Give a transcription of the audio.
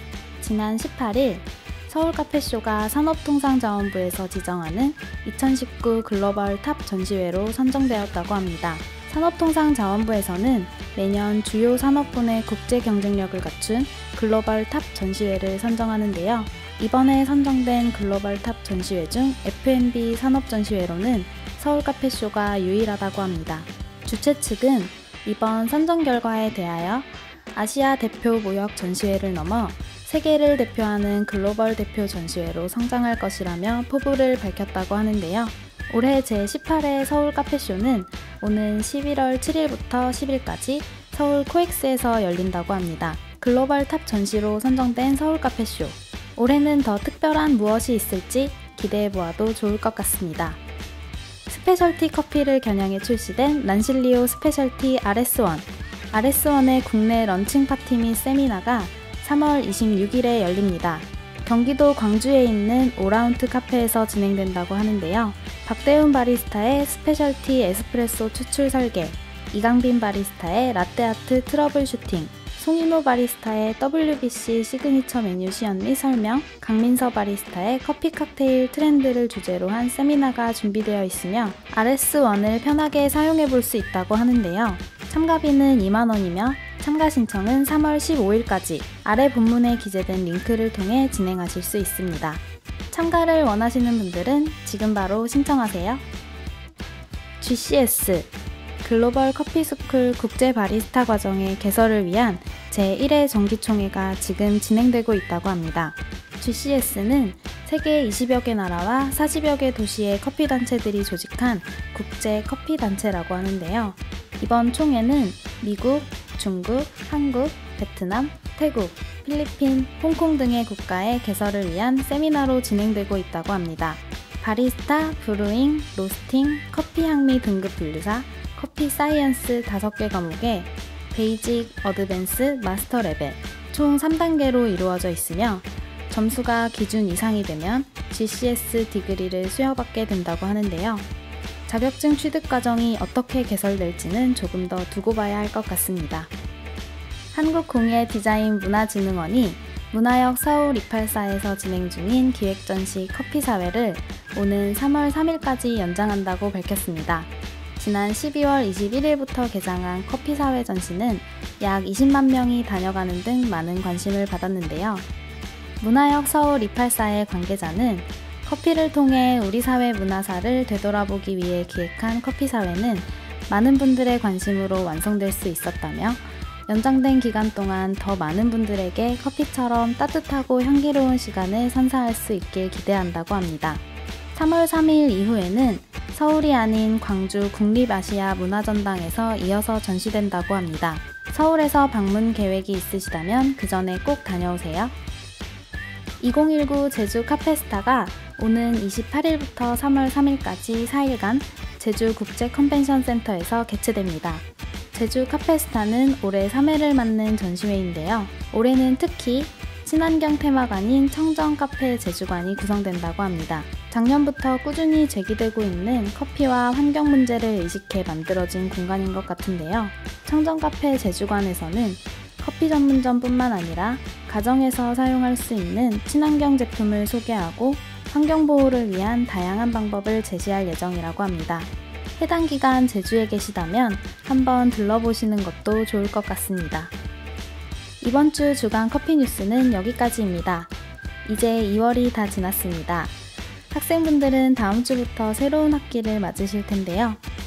지난 18일 서울 카페쇼가 산업통상자원부에서 지정하는 2019 글로벌 탑 전시회로 선정되었다고 합니다. 산업통상자원부에서는 매년 주요 산업군의 국제 경쟁력을 갖춘 글로벌 탑 전시회를 선정하는데요. 이번에 선정된 글로벌 탑 전시회 중 F&B 산업 전시회로는 서울 카페쇼가 유일하다고 합니다. 주최 측은 이번 선정 결과에 대하여 아시아 대표 무역 전시회를 넘어 세계를 대표하는 글로벌 대표 전시회로 성장할 것이라며 포부를 밝혔다고 하는데요. 올해 제18회 서울 카페쇼는 오는 11월 7일부터 10일까지 서울 코엑스에서 열린다고 합니다. 글로벌 탑 전시로 선정된 서울 카페쇼. 올해는 더 특별한 무엇이 있을지 기대해 보아도 좋을 것 같습니다. 스페셜티 커피를 겨냥해 출시된 란실리오 스페셜티 RS1. RS1의 국내 런칭 파티 및 세미나가 3월 26일에 열립니다. 경기도 광주에 있는 오라운트 카페에서 진행된다고 하는데요. 박대훈 바리스타의 스페셜티 에스프레소 추출 설계, 이강빈 바리스타의 라떼아트 트러블 슈팅, 송인호 바리스타의 WBC 시그니처 메뉴 시연 및 설명, 강민서 바리스타의 커피 칵테일 트렌드를 주제로 한 세미나가 준비되어 있으며 RS1을 편하게 사용해 볼 수 있다고 하는데요. 참가비는 2만원이며 참가 신청은 3월 15일까지 아래 본문에 기재된 링크를 통해 진행하실 수 있습니다. 참가를 원하시는 분들은 지금 바로 신청하세요. GCS 글로벌 커피스쿨 국제 바리스타 과정의 개설을 위한 제1회 정기총회가 지금 진행되고 있다고 합니다. GCS는 세계 20여 개 나라와 40여 개 도시의 커피 단체들이 조직한 국제 커피 단체라고 하는데요. 이번 총회는 미국, 중국, 한국, 베트남, 태국, 필리핀, 홍콩 등의 국가의 개설을 위한 세미나로 진행되고 있다고 합니다. 바리스타, 브루잉, 로스팅, 커피 향미 등급 분류사, 커피 사이언스 5개 과목에 베이직, 어드밴스, 마스터 레벨 총 3단계로 이루어져 있으며 점수가 기준 이상이 되면 GCS 디그리를 수여받게 된다고 하는데요. 자격증 취득 과정이 어떻게 개설될지는 조금 더 두고 봐야 할 것 같습니다. 한국공예 디자인 문화진흥원이 문화역 서울 284에서 진행 중인 기획전시 커피사회를 오는 3월 3일까지 연장한다고 밝혔습니다. 지난 12월 21일부터 개장한 커피사회 전시는 약 20만 명이 다녀가는 등 많은 관심을 받았는데요. 문화역 서울 284의 관계자는 커피를 통해 우리 사회 문화사를 되돌아보기 위해 기획한 커피사회는 많은 분들의 관심으로 완성될 수 있었다며 연장된 기간 동안 더 많은 분들에게 커피처럼 따뜻하고 향기로운 시간을 선사할 수 있길 기대한다고 합니다. 3월 3일 이후에는 서울이 아닌 광주 국립아시아 문화전당에서 이어서 전시된다고 합니다. 서울에서 방문 계획이 있으시다면 그 전에 꼭 다녀오세요. 2019 제주 카페스타가 오는 28일부터 3월 3일까지 4일간 제주 국제 컨벤션 센터에서 개최됩니다. 제주 카페스타는 올해 3회를 맞는 전시회인데요. 올해는 특히 친환경 아닌 청정 카페 제주관이 구성된다고 합니다. 작년부터 꾸준히 제기되고 있는 커피와 환경 문제를 의식해 만들어진 공간인 것 같은데요. 청정 카페 제주관에서는 커피 전문점뿐만 아니라 가정에서 사용할 수 있는 친환경 제품을 소개하고 환경보호를 위한 다양한 방법을 제시할 예정이라고 합니다. 해당 기간 제주에 계시다면 한번 들러보시는 것도 좋을 것 같습니다. 이번 주 주간 커피 뉴스는 여기까지입니다. 이제 2월이 다 지났습니다. 학생분들은 다음 주부터 새로운 학기를 맞으실 텐데요.